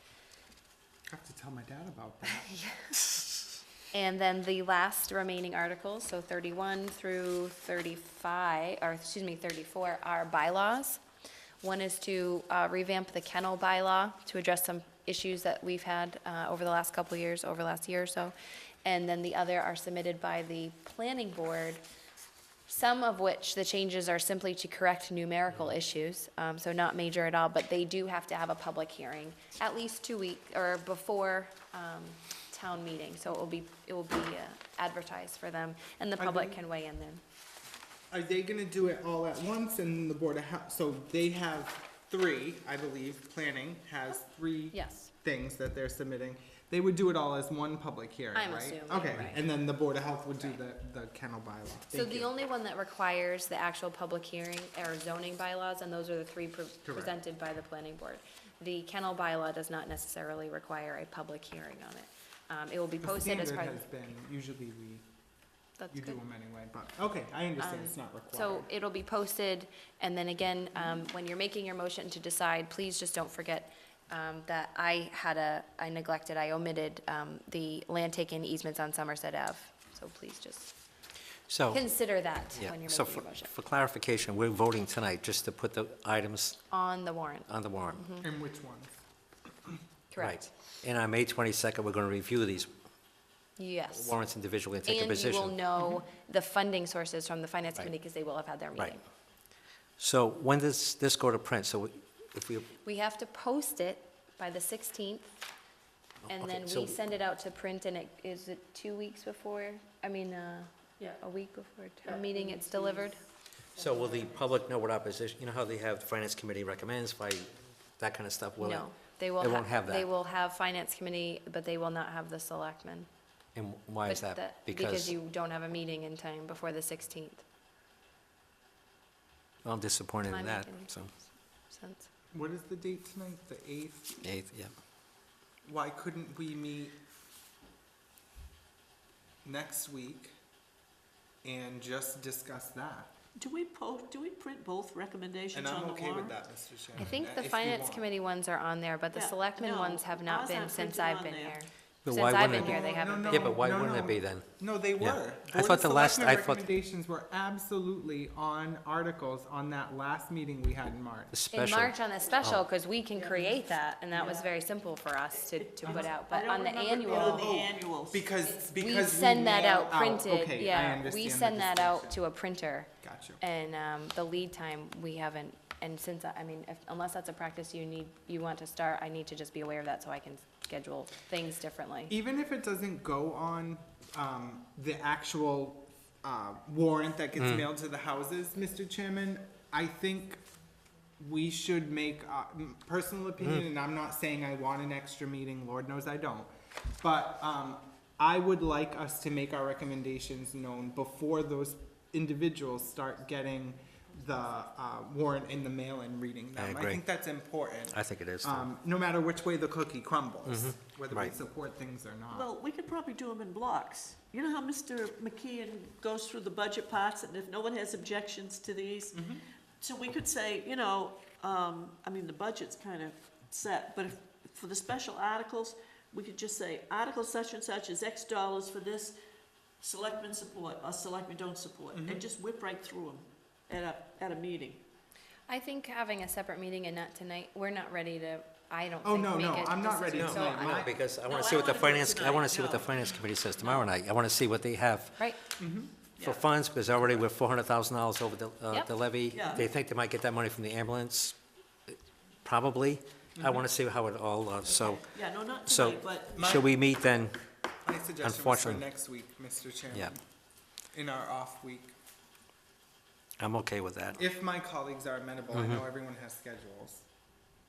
I have to tell my dad about that. And then the last remaining articles, so 31 through 35, or excuse me, 34, are bylaws. One is to uh, revamp the kennel bylaw to address some issues that we've had uh, over the last couple of years, over the last year or so. And then the other are submitted by the planning board, some of which the changes are simply to correct numerical issues, um, so not major at all, but they do have to have a public hearing at least two week, or before um, town meeting, so it will be, it will be uh, advertised for them, and the public can weigh in then. Are they gonna do it all at once in the Board of Health? So they have three, I believe, planning has three Yes. things that they're submitting. They would do it all as one public hearing, right? I'm assuming, Okay, right. and then the Board of Health would do the, the kennel bylaw. So Thank the you. only one that requires the actual public hearing are zoning bylaws, and those are the three pre- presented by the planning board. The kennel bylaw does not necessarily require a public hearing on it. Um, It will be The posted as standard part of, has been, usually we, that's you do good. Um, them anyway, but, okay, I understand, it's not required. So it'll be posted, and then again, um, when you're making your motion to decide, please just don't forget um, that I had a, I neglected, I omitted um, the land taken easements on Somerset Ave. So please just So, consider that Oh. yeah, when you're so making for your motion. for clarification, we're voting tonight just to put the items On the warrant, on the warrant. mm. And which ones? Mm-hmm. correct? Uh, Right. And on May 22nd, we're going to review these Yes. warrants individually and take a And you position. Mm-hmm. will know the funding sources from the finance committee because they will have had their Right. meeting. So when does this go to print? So if we, We have to post it by the 16th, and Okay, then we so- send it out to print, and it, is it two weeks before? I mean, uh, Yeah. a week before town meeting it's delivered? so will the public know what opposition, you know how they have the finance committee recommends, by that kind of stuff? Will it- No, they will. They ha- won't have They that. will have finance committee, but they will not have the selectmen. And why is But that? Because Because, you don't have a meeting in time before the 16th. I'm disappointed I'm in that, making- so, Since- What is the date tonight, the eighth? eighth, yeah. Why couldn't we meet next week and just discuss that? Do we po, do we print both recommendations And on the I'm warrant? okay with that, Mr. Chairman. I think uh, the if you finance want. committee ones are on there, but the Yeah, selectmen no, ones have not ours been aren't since printed I've on been there. here. But Since why I've wouldn't been it here, be? they haven't No, been. Yeah, but why no, wouldn't no. it be then? No, they Yeah. were. I Board thought of the last- Selectmen I thought- Recommendations were absolutely on articles on that last meeting we had in March. The In special, March on the Oh. special, because we can create that, and that was very simple for us to, to put out, I but don't on the remember annual, doing the annuals. Because, because we send that mail out printed, okay, I yeah, understand we the send that out distinction. to a printer. Gotcha. And, um, the lead time, we haven't, and since, I I mean, if, unless that's a practice you need, you want to start, I need to just be aware of that so I can schedule things differently. Even if it doesn't go on, um, the actual, uh, warrant that Mm. gets mailed to the houses, Mr. Chairman, I think we should make, uh, m- Mm. personal opinion, and I'm not saying I want an extra meeting, Lord knows I don't. But, um, I would like us to make our recommendations known before those individuals start getting the, uh, warrant in the mail and reading them. I agree. think that's important. I think it is, too. Mm-hmm. Um, no matter which way the cookie crumbles, whether we Right. support things or not. Well, we could probably do them in blocks. You know how Mr. McKeon goes through the budget parts, and if no one has objections to these? Mm-hmm. So we could say, you know, um, I mean, the budget's kind of set, but if, for the special articles, we could just say, article such and such is X dollars for this, selectmen support, or selectmen don't support, Mm-hmm. and just whip right through them at a, at a meeting. I think having a separate meeting and not tonight, we're not ready to, I don't Oh, think no, make a no, I'm not ready decision, No, so tonight. I- no, I- because I No, I want to see what the don't wanna do it finance, I want to see what the tonight, no. finance committee says tomorrow night. I want to see what they have Right, for Yeah. funds, because already we're four hundred thousand dollars over the, uh, Yep. the levy. Yeah. They think they might get that money from the ambulance, probably. I want to see how it all, uh, so, Yeah, no, not so, tonight, Mm-hmm. but. should we meet then? My suggestion was for Unfortunately. next week, Mr. Chairman, in our off week, I'm okay with that. if my colleagues are amenable, I know everyone has schedules.